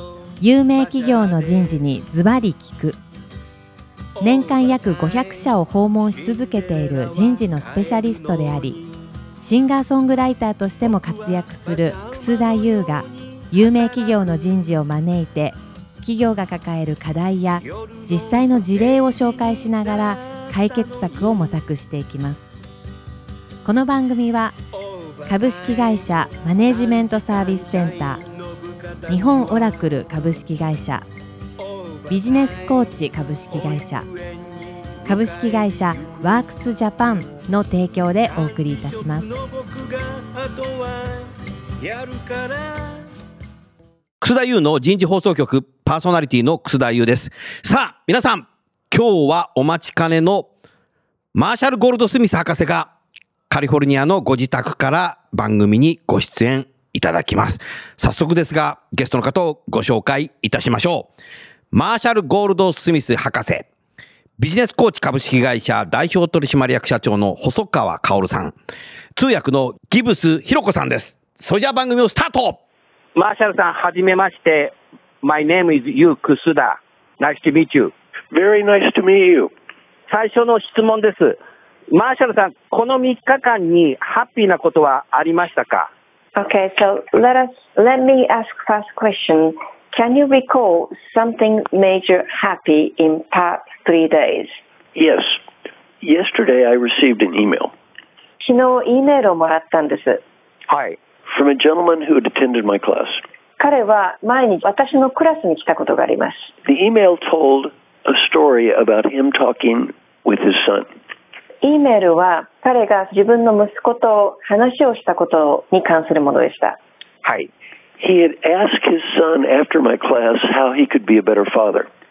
有名企業の人事にズバリ聞く。年間約500社を訪問し続けている人事のスペシャリストでありシンガーソングライターとしても活躍する楠田優が有名企業の人事を招いて企業が抱える課題や実際の事例を紹介しながら解決策を模索していきます。この番組は株式会社マネジメントサービスセンター。日本オラクル株式会社。ビジネスコーチ株式会社。株式会社ワークスジャパンの提供でお送りいたします。楠田優の人事放送局パーソナリティの楠田優です。さあ皆さん今日はお待ちかねのマーシャル・ゴールドスミス博士がカリフォルニアのご自宅から番組にご出演いただきます。早速ですが、ゲストの方をご紹介いたしましょう。マーシャル・ゴールド・スミス博士、ビジネスコーチ株式会社代表取締役社長の細川薫さん、通訳のギブス・ひろ子さんです。それじゃあ番組をスタートマーシャルさん、はじめまして。My name is Yu Kusuda. Nice to meet you. Very nice to meet you. 最初の質問です。マーシャルさん、この3日間にハッピーなことはありましたか Okay, so let us let me ask first question. Can you recall something major happy in past three days? Yes. Yesterday I received an email. 昨日 E メールをもらったんです。はい。From a gentleman who had attended my class. 彼は前に私のクラスに来たことがあります。The email told a story about him talking with his son. E メールは彼が自分の息子と話をしたことに関するものでした。はい。He had asked his son after my class how he could be a better father.